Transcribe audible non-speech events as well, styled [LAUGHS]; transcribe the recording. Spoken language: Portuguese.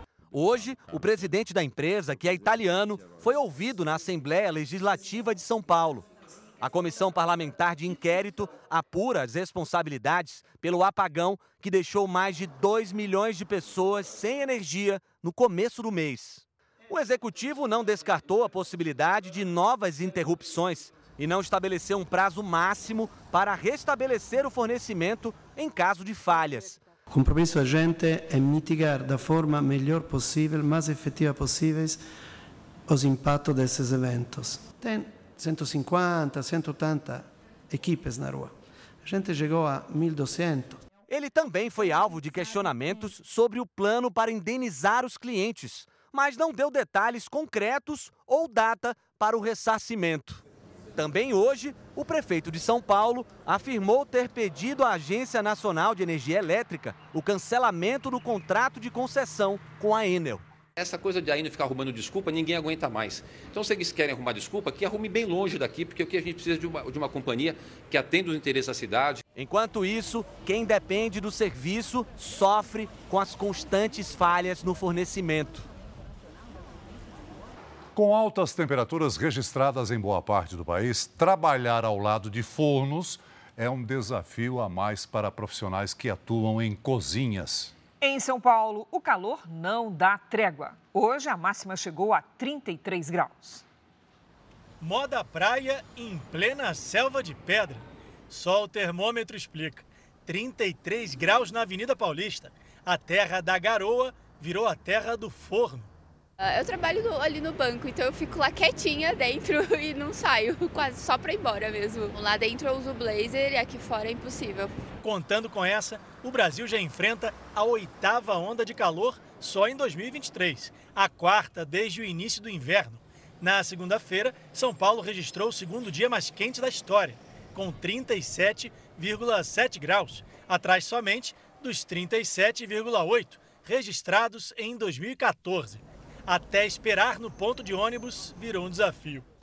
Hoje, o presidente da empresa, que é italiano, foi ouvido na Assembleia Legislativa de São Paulo. A comissão parlamentar de inquérito apura as responsabilidades pelo apagão que deixou mais de 2 milhões de pessoas sem energia no começo do mês. O executivo não descartou a possibilidade de novas interrupções e não estabeleceu um prazo máximo para restabelecer o fornecimento em caso de falhas. O compromisso da gente é mitigar da forma melhor possível, mais efetiva possível, os impactos desses eventos. Tem 150, 180 equipes na rua. A gente chegou a 1.200. Ele também foi alvo de questionamentos sobre o plano para indenizar os clientes, mas não deu detalhes concretos ou data para o ressarcimento. Também hoje, o prefeito de São Paulo afirmou ter pedido à Agência Nacional de Energia Elétrica o cancelamento do contrato de concessão com a Enel. Essa coisa de ainda ficar arrumando desculpa, ninguém aguenta mais. Então, se eles querem arrumar desculpa, que arrume bem longe daqui, porque o que a gente precisa de uma, de uma companhia que atenda os interesses da cidade. Enquanto isso, quem depende do serviço sofre com as constantes falhas no fornecimento. Com altas temperaturas registradas em boa parte do país, trabalhar ao lado de fornos é um desafio a mais para profissionais que atuam em cozinhas. Em São Paulo, o calor não dá trégua. Hoje a máxima chegou a 33 graus. Moda praia em plena selva de pedra. Só o termômetro explica. 33 graus na Avenida Paulista. A terra da garoa virou a terra do forno. Ah, eu trabalho no, ali no banco, então eu fico lá quietinha dentro [LAUGHS] e não saio, [LAUGHS] quase só para ir embora mesmo. Lá dentro eu uso blazer e aqui fora é impossível. Contando com essa, o Brasil já enfrenta a oitava onda de calor só em 2023, a quarta desde o início do inverno. Na segunda-feira, São Paulo registrou o segundo dia mais quente da história, com 37,7 graus, atrás somente dos 37,8 registrados em 2014 até esperar no ponto de ônibus virou um desafio.